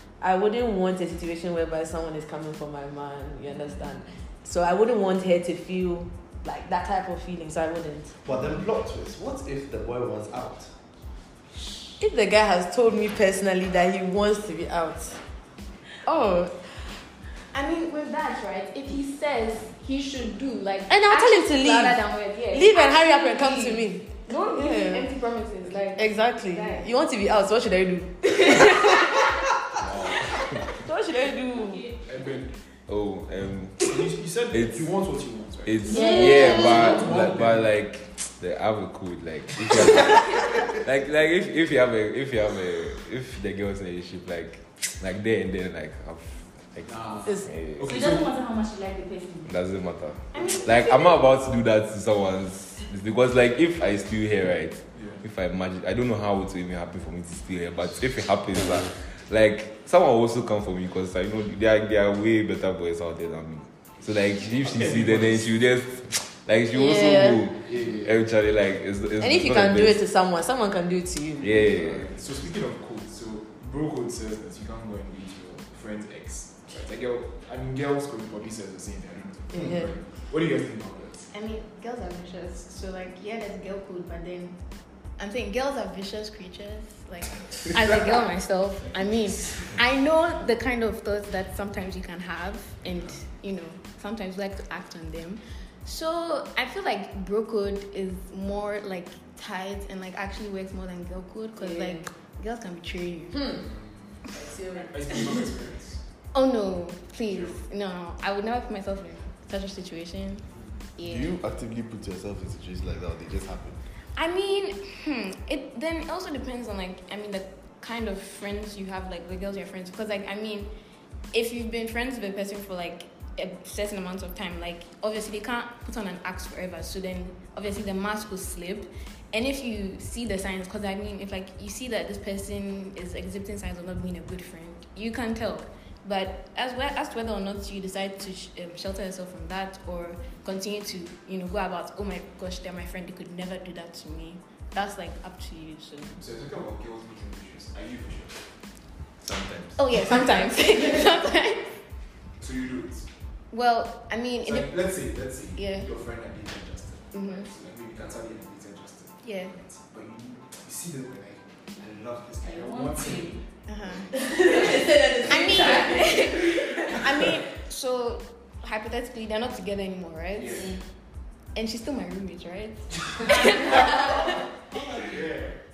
I wouldn't want a situation whereby someone is coming for my man. You understand? So I wouldn't want her to feel like that type of feeling. So I wouldn't. But then plot twist. What if the boy was out? If the guy has told me personally that he wants to be out, oh, I mean, with that, right? If he says he should do, like, And I'll tell him to actions leave. Rather than words, yeah. leave and hurry up and come Actually to leave. me. Don't give him Yeah. empty promises. Like, Exactly. Right. You want to be out, so what should I do? what should I do? Oh, um, You, you said It's- you want what you want, right? it's Yeah. yeah, but, but but like the have a code like if you have a- like like if, if you have a if you have a if the girl's in a relationship like like there and then like have like Nah. It's- eh, Okay, it so doesn't matter how much you like the person. doesn't matter. I mean, Like I'm not about to do that to someone's it's because like if I still here right, yeah. if I imagine I don't know how it will even happen for me to still here, but if it happens like, like someone will also come for me because I know there are, there are way better boys out there than me. So like if she see them then she will just like she will Yeah. also go. Yeah, yeah. Actually, like, it's, it's And if you not can the do it best. to someone, someone can do it to you. yeah, yeah, yeah. So speaking of code, so bro code says that you can't go and meet your friend's ex. Right? Like girl, I mean, girls code probably says the same. thing, I don't know. Hmm, Yeah. Right? What do you guys think about that? I mean, girls are vicious. So, like, yeah, there's girl code, but then I'm saying girls are vicious creatures. Like, as a girl myself, I mean, I know the kind of thoughts that sometimes you can have, and you know, sometimes you like to act on them. So I feel like bro code is more like tight and like actually works more than girl code because Yeah. like girls can betray you. I speak from experience. Oh no, please, no, I would never put myself in such a situation. Yeah. Do you actively put yourself in situations like that or they just happen? I mean, hmm, it then it also depends on like I mean the kind of friends you have, like the girls you're friends. Because like I mean, if you've been friends with a person for like a certain amount of time, like obviously they can't put on an act forever. So then obviously the mask will slip. And if you see the signs, because I mean, if like you see that this person is exhibiting signs of not being a good friend, you can tell. But as well as to whether or not you decide to sh- um, shelter yourself from that or continue to you know go about oh my gosh they're my friend they could never do that to me that's like up to you so So you're talking about girls meeting issues. Are you vicious? Sometimes. oh yeah sometimes sometimes So you do it. So well i mean it dep- like, let's say, let's say Yeah. your friend had dated Justin. Mhm. So like maybe Natalie had dated Justin. yeah But you, you see them and like, I love this guy. I I want want him. uh-huh i mean i mean so hypothetically they're not together anymore right Yeah. and she's still my roommate right Yeah.